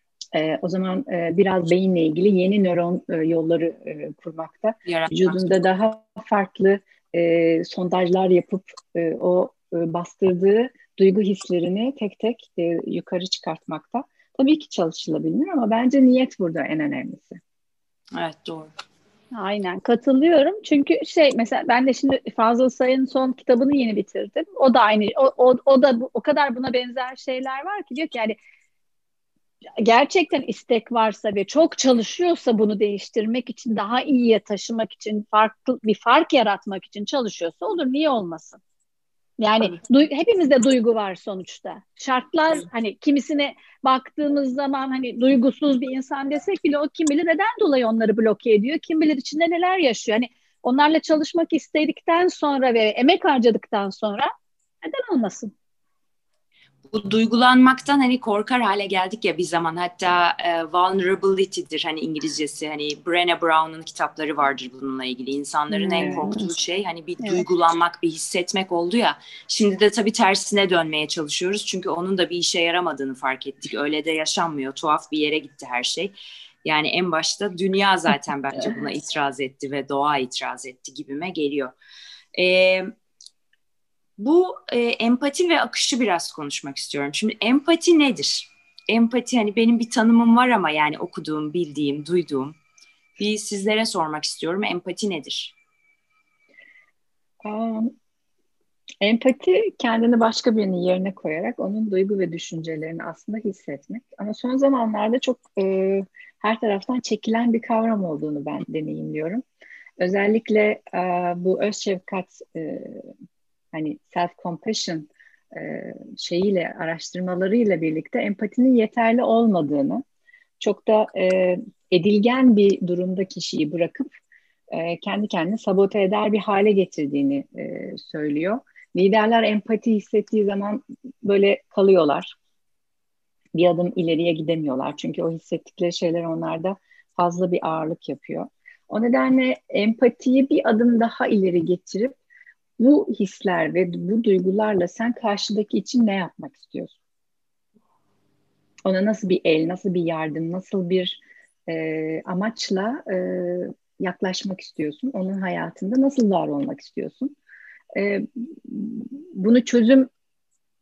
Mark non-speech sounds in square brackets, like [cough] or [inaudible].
e, o zaman e, biraz beyinle ilgili yeni nöron e, yolları e, kurmakta. Yaratmak. Vücudunda daha farklı e, sondajlar yapıp e, o e, bastırdığı duygu hislerini tek tek e, yukarı çıkartmakta. Tabii ki çalışılabilir ama bence niyet burada en önemlisi. Evet doğru. Aynen katılıyorum. Çünkü şey mesela ben de şimdi Fazıl Say'ın son kitabını yeni bitirdim. O da aynı o, o, o da o kadar buna benzer şeyler var ki diyor ki yani gerçekten istek varsa ve çok çalışıyorsa bunu değiştirmek için daha iyiye taşımak için farklı bir fark yaratmak için çalışıyorsa olur niye olmasın? Yani du- hepimizde duygu var sonuçta. Şartlar hani kimisine baktığımız zaman hani duygusuz bir insan desek bile o kim bilir neden dolayı onları bloke ediyor. Kim bilir içinde neler yaşıyor. Hani onlarla çalışmak istedikten sonra ve emek harcadıktan sonra neden olmasın? Bu duygulanmaktan hani korkar hale geldik ya bir zaman. Hatta e, vulnerability'dir hani İngilizcesi. Hani Brené Brown'un kitapları vardır bununla ilgili. İnsanların hmm. en korktuğu şey hani bir evet. duygulanmak bir hissetmek oldu ya. Şimdi de tabii tersine dönmeye çalışıyoruz. Çünkü onun da bir işe yaramadığını fark ettik. Öyle de yaşanmıyor. Tuhaf bir yere gitti her şey. Yani en başta dünya zaten bence buna [laughs] itiraz etti ve doğa itiraz etti gibime geliyor. Ee, bu e, empati ve akışı biraz konuşmak istiyorum. Şimdi empati nedir? Empati hani benim bir tanımım var ama yani okuduğum, bildiğim, duyduğum. Bir sizlere sormak istiyorum. Empati nedir? Um, empati kendini başka birinin yerine koyarak onun duygu ve düşüncelerini aslında hissetmek. Ama son zamanlarda çok e, her taraftan çekilen bir kavram olduğunu ben deneyimliyorum. Özellikle e, bu öz şefkat e, hani self compassion e, şeyiyle araştırmalarıyla birlikte empatinin yeterli olmadığını çok da e, edilgen bir durumda kişiyi bırakıp e, kendi kendini sabote eder bir hale getirdiğini e, söylüyor. Liderler empati hissettiği zaman böyle kalıyorlar. bir adım ileriye gidemiyorlar. Çünkü o hissettikleri şeyler onlarda fazla bir ağırlık yapıyor. O nedenle empatiyi bir adım daha ileri getirip bu hisler ve bu duygularla sen karşıdaki için ne yapmak istiyorsun? Ona nasıl bir el, nasıl bir yardım, nasıl bir e, amaçla e, yaklaşmak istiyorsun? Onun hayatında nasıl var olmak istiyorsun? E, bunu çözüm